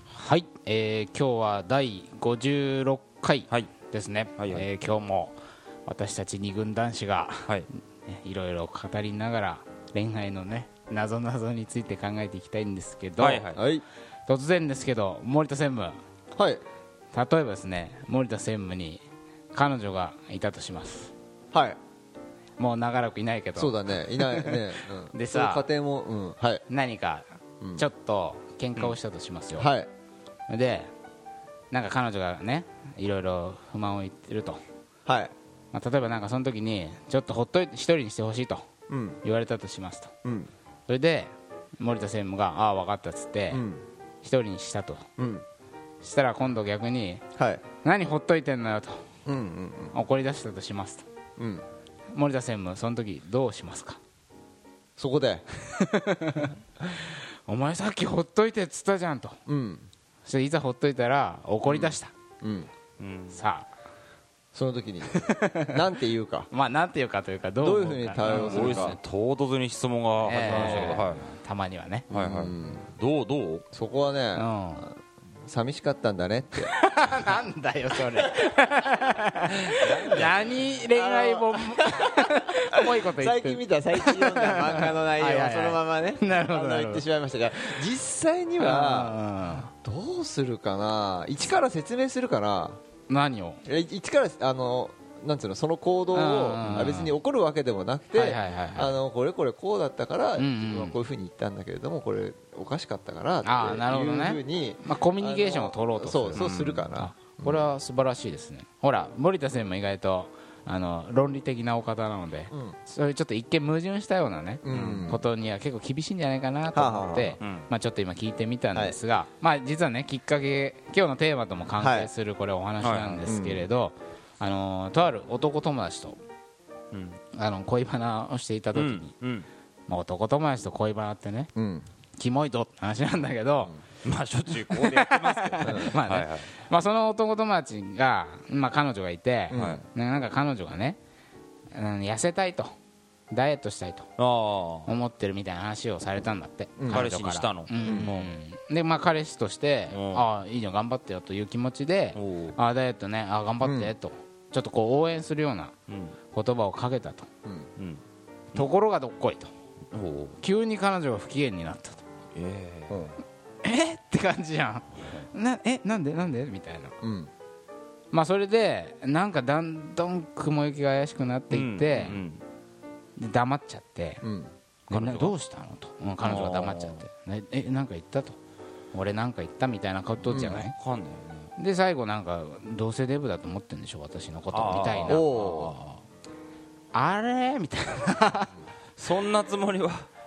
はい、えー、今日は第56回はいですね、はいはいえー今日も私たち二軍男子が、はいねいろいろ語りながら恋愛のね謎々について考えていきたいんですけど、はいはいはい突然ですけど森田専務はい例えばですね森田専務に彼女がいたとしますはいもう長らくいないけどそうだねいないね、 うん、でさそういう家庭もうんはい何かちょっと喧嘩をしたとしますよ、はいでなんか彼女がねいろいろ不満を言ってると、はいまあ、例えばなんかその時にちょっとほっといて一人にしてほしいとうん言われたとしますとうんそれで森田専務がああ分かったっつってうん一人にしたとうんしたら今度逆にはい何ほっといてんのよとうんうん怒り出したとしますとうんうん森田専務その時どうしますかそこでお前さっきほっといてっつったじゃんとうんそしていざほっといたら怒り出した、うんうんさあその時 になんて言うかまあなんていうかというかどう思どういうふうにか対応多するいですね唐突に質問が始まりましたけど、えーたまにはねはいはいはい、うんどうどうそこはうねん寂しかったんだねって なんだよそれ 何恋愛 本 重いこと言っ 最て近る見た最近読んだ漫画の内容はいはいははいそのままねなるほどあのなる言ほっどてしまいましたが実際にはあどうするかな一から説明するかなー何をえ一からあのなんつうのその行動をうんうんうんあ別に怒るわけでもなくて、はいはいはいはいあのこれこれこうだったから、うんうん自分はこういうふうに言ったんだけれどもこれおかしかったからってあーなるほどねいうふうにまあコミュニケーションを取ろうとあのそうそうするかあな、これは素晴らしいですねほら森田専務意外とあの論理的なお方なのでうんそういうちょっと一見矛盾したようなねうんことには結構厳しいんじゃないかなと思っはてあはあうんまあちょっと今聞いてみたんですがまあ実はねきっかけ今日のテーマとも関係するこれお話なんですけれどあのとある男友達とうんあの恋バナをしていたう時にん、うん、まあ男友達と恋バナってねうんキモいとって話なんだけど、まあしょっちゅうここでやってますけどね まあね、はいはいまあ、その男友達が、まあ、彼女がいて、うんはいねなんか彼女がね、うん、痩せたいとダイエットしたいとあ思ってるみたいな話をされたんだって、うん彼彼女から氏にしたのうんでまあ彼氏として、うんああいいじゃん頑張ってよという気持ちであ、おーああダイエットねああ頑張ってと、ちょっとこう応援するようなうん言葉をかけたと、うんところがどっこいとおー急に彼女が不機嫌になったとえうんえって感じじゃんなえなんでなんでみたいなうんまあそれでなんかだんだん雲行きが怪しくなってえいってうんう、んで黙っちゃって、うんみ彼ん女ながどうしたのと、うん彼女が黙っちゃってねえなんか言ったと俺なんか言ったみたいなことじゃない、わかんないよねで最後なんかどうせデブだと思ってんでしょ私のことみたいあーなおあれみたいそんなつもりは